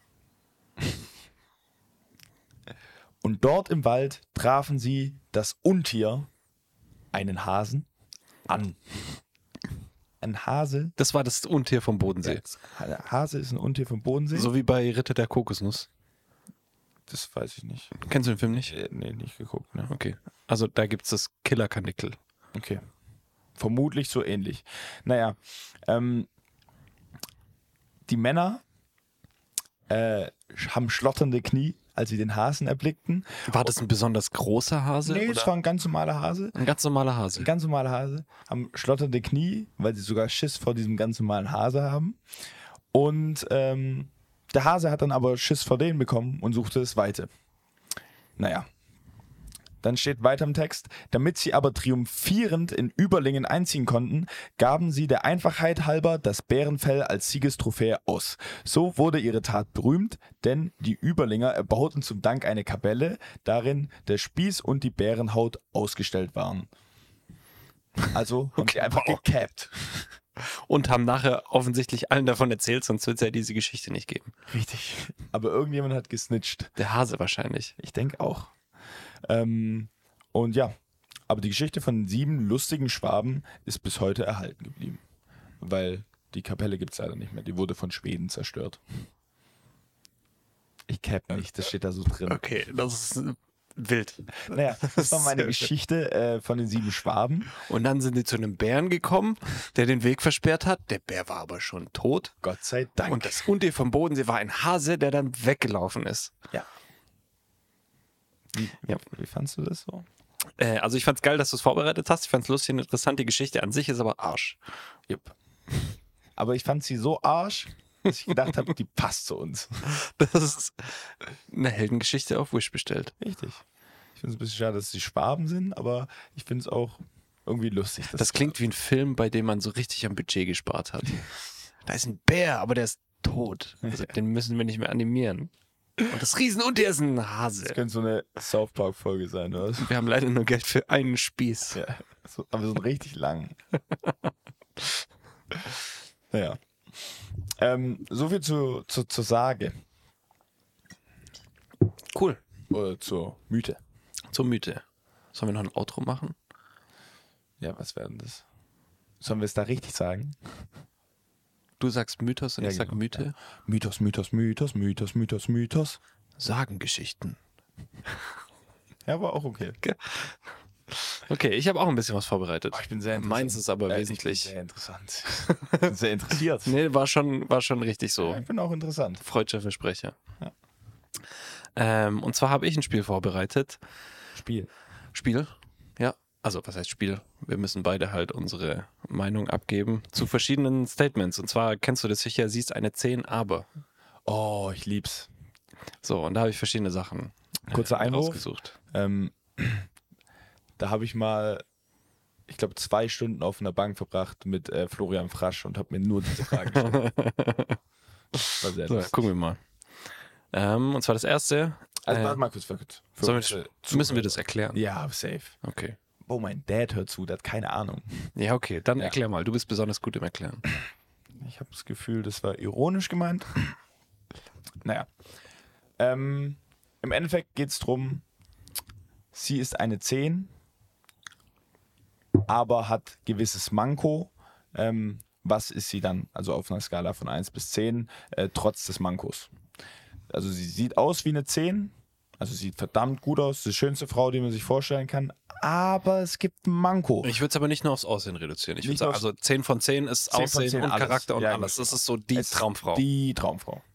Und dort im Wald trafen sie das Untier, einen Hasen, an. Ein Hase. Das war das Untier vom Bodensee. Hase ist ein Untier vom Bodensee. So wie bei Ritter der Kokosnuss. Das weiß ich nicht. Kennst du den Film nicht? Äh, nee, nicht geguckt. Ne? Okay. Also da gibt es das Killerkanickel. Okay. Vermutlich so ähnlich. Naja, ähm, die Männer äh, haben schlotternde Knie, als sie den Hasen erblickten. War das ein besonders großer Hase? Nee, es war ein ganz normaler Hase. ein ganz normaler Hase. Ein ganz normaler Hase. Haben schlotternde Knie, weil sie sogar Schiss vor diesem ganz normalen Hase haben. Und ähm, der Hase hat dann aber Schiss vor denen bekommen und suchte es weiter. Naja. Dann steht weiter im Text, damit sie aber triumphierend in Überlingen einziehen konnten, gaben sie der Einfachheit halber das Bärenfell als Siegestrophäe aus. So wurde ihre Tat berühmt, denn die Überlinger erbauten zum Dank eine Kapelle, darin der Spieß und die Bärenhaut ausgestellt waren. Also haben sie einfach wow. gecapped. Und haben nachher offensichtlich allen davon erzählt, sonst wird es ja diese Geschichte nicht geben. Richtig. Aber irgendjemand hat gesnitcht. Der Hase wahrscheinlich. Ich denke auch. Ähm, und ja, aber die Geschichte von sieben lustigen Schwaben ist bis heute erhalten geblieben. Weil die Kapelle gibt es leider nicht mehr. Die wurde von Schweden zerstört. Äh, Ich cap nicht, das steht da so drin. Okay, das ist äh, wild. Naja, das war meine Sehr schön. Geschichte äh, von den sieben Schwaben. Und dann sind die zu einem Bären gekommen, der den Weg versperrt hat. Der Bär war aber schon tot. Gott sei Dank. Und das Untier vom Bodensee war ein Hase, der dann weggelaufen ist. ja. Wie, Ja. wie fandst du das so? Äh, also ich fand's geil, dass du es vorbereitet hast. Ich fand's lustig und interessant. Die Geschichte an sich ist aber Arsch. Jupp. Aber ich fand sie so arsch, dass ich gedacht habe, die passt zu uns. Das ist eine Heldengeschichte auf Wish bestellt. Richtig. Ich finde es ein bisschen schade, dass die Schwaben sind, aber ich finde es auch irgendwie lustig. dass- Das klingt wie ein Film, bei dem man so richtig am Budget gespart hat. Da ist ein Bär, aber der ist tot. Also den müssen wir nicht mehr animieren. Und das Riesenuntier ist ein das Hase. könnte so eine South Park-Folge sein, oder? was? Wir haben leider nur Geld für einen Spieß. Ja. So, aber so einen richtig lang. naja. Ähm, so viel zu, zu, zur Sage Cool. oder zur Mythe. Zur Mythe. Sollen wir noch ein Outro machen? Ja, was werden das? Sollen wir es da richtig sagen? Du sagst Mythos und Ja, ich sag genau, Mythe. Mythos, Mythos, Mythos, Mythos, Mythos, Mythos. Sagengeschichten. Ja, war auch okay. Okay, ich habe auch ein bisschen was vorbereitet. ich bin sehr Meins ist aber Äh, ich bin wesentlich. Sehr interessant. Ich bin sehr interessiert. Nee, war schon, war schon richtig so. Ich bin auch interessant. Freudscher Versprecher. Ähm, und zwar habe ich ein Spiel vorbereitet. Spiel. Spiel? Ja. Also, was heißt Spiel? Wir müssen beide halt unsere Meinung abgeben zu verschiedenen Statements. Und zwar kennst du das sicher, siehst eine 10, aber. Oh, ich lieb's. So, und da habe ich verschiedene Sachen Kurzer Einwurf. rausgesucht. Ähm, da habe ich mal, ich glaube, zwei Stunden auf einer Bank verbracht mit äh, Florian Frasch und habe mir nur diese Fragen gestellt. War sehr So, lustig. gucken wir mal. Ähm, und zwar das erste. Also äh, warte mal kurz, warte kurz. Für Sollen unsere wir, müssen wir das erklären? Ja, safe. Okay. Oh, mein Dad hört zu, der hat keine Ahnung. Ja, okay, dann Ja. erklär mal. Du bist besonders gut im Erklären. Ich habe das Gefühl, das war ironisch gemeint. Naja. Ähm, Im Endeffekt geht es darum, sie ist eine 10, aber hat gewisses Manko. Ähm, was ist sie dann? Also auf einer Skala von 1 bis 10, äh, trotz des Mankos. Also sie sieht aus wie eine 10, also sieht verdammt gut aus, die schönste Frau, die man sich vorstellen kann, aber es gibt ein Manko. Ich würde es aber nicht nur aufs Aussehen reduzieren. Ich würde Nicht sagen, aufs- also 10 von 10 ist 10 von Aussehen 10 und alles. Charakter und Ja, alles. genau. Das ist so die Es ist Traumfrau. Die Traumfrau.